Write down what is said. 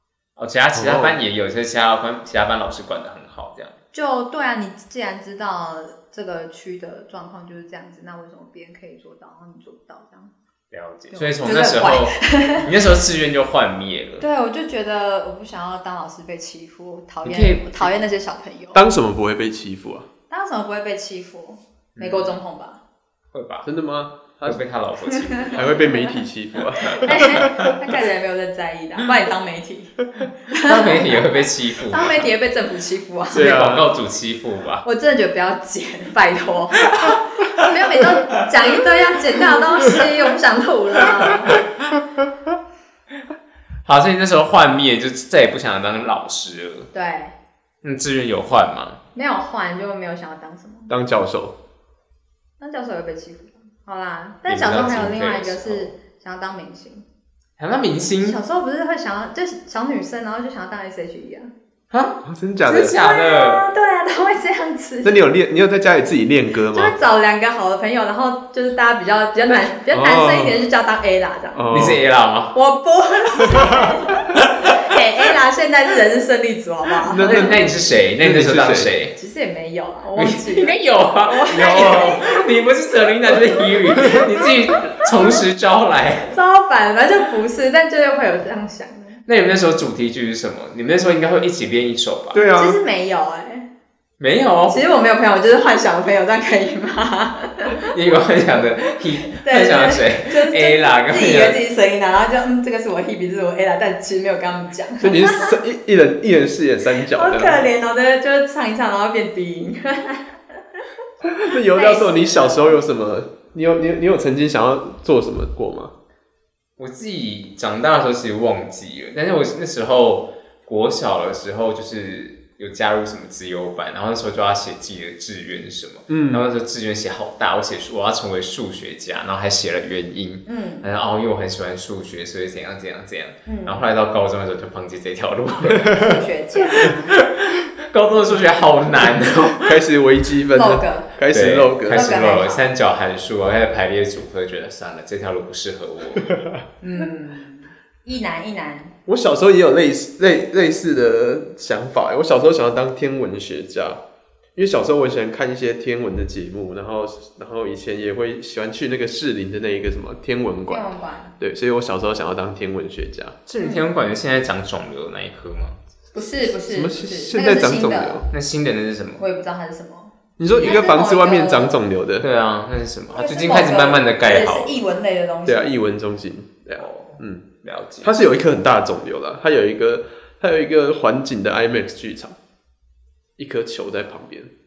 哦，其他其他哦班也有，些其他班其他班老师管的很好，这样。就对啊，你既然知道这个区的状况就是这样子，那为什么别人可以做到，然后你做不到这样？了解，对所以从就是那时候坏， 你那时候志愿就幻灭了。对，我就觉得我不想要当老师被欺负，我讨你可以厌我讨厌那些小朋友。当什么不会被欺负啊？当什么不会被欺负？美国总统吧？会吧？真的吗？他会被他老婆欺 负。还会被媒体欺负 啊？哎他看起来没有在在意的啊，不然你当媒体，当媒体也会被欺负，当媒体也被政府欺负啊！是被广告主欺负吧？我真的觉得不要剪，拜托， 不要每周讲一堆要剪掉的东西，我不想吐了。好，所以那时候幻灭，就再也不想当老师了。对，那志嗯愿有换吗？没有换就没有想要当什么。当教授，当教授有被欺负吗？好啦，但小时候还有另外一个是想要当明星。想当明星小时候不是会想要，就是小女生，然后就想要当 S H E 啊？啊？啊真的假真的的？假对的？啊，对啊，都会这样子。那你有练？你有在家里自己练歌就吗？会找两个好的朋友，然后就是大家比较比较哦男比较男生一点，就叫当 A 啦这样。哦你是 A 啦吗？我不是， 哎、A 啦，现在是人是胜利组，好不好？那那你是谁？那你那时候当谁？其实也没有啊，我 忘你记应了。该有啊，有。你不是泽琳娜就是 Yuri，你自己从实招来。超反，反正就不是，但就是会有这样想的。那你们那时候主题曲是什么？你们那时候应该会一起练一首吧？对啊其，实没有哎、没有，哦其实我没有朋友，我就是幻想的朋友，这样可以吗？ 你有幻想的 He，对幻想的谁？就是 A 啦跟自己以为自己声音啦，然后就嗯，这个是我 Hebe，这是我 A 啦，但其实没有跟他们讲，所以你是三一一人一人饰演三角好可的。怜哦，对，就是唱一唱，然后变低音。那尤教授，你小时候有什么？你有你有你有曾经想要做什么过 吗？我自己长大的时候其实忘记了，但是我那时候国小的时候就是有加入什么自由班，然后那时候就要写自己的志愿是什么，嗯然后那时候志愿写好大，我写数我要成为数学家，然后还写了原因，嗯然后哦因为我很喜欢数学，所以怎样怎样怎样，嗯然后后来到高中的时候就放弃这条路，数学家高中的数学好难哦，开始微积分了， log， 开始对 log，开始 log 还好 log 三角函数啊，开始排列组合，觉得算了这条路不适合我， 嗯，一男一男，我小时候也有类似类类似的想法欸，我小时候想要当天文学家，因为小时候我喜欢看一些天文的节目，然后然后以前也会喜欢去那个士林的那一个什么天文天馆，文馆对，所以我小时候想要当天文学家。这里天文馆现在长肿瘤那一科吗？不是不是什么不现是，现那在个是长新肿的，瘤？那新的那是什么？我也不知道它是什么，你说一个房子外面长肿瘤的？对啊，那是什么？它那是最近开始慢慢的盖也好是，译文类的东西， 对啊，艺文中心。对啊，哦，嗯，了解。它是有一颗很大的肿瘤啦，它有一个它有一个环景的 IMAX 剧场，一颗球在旁边。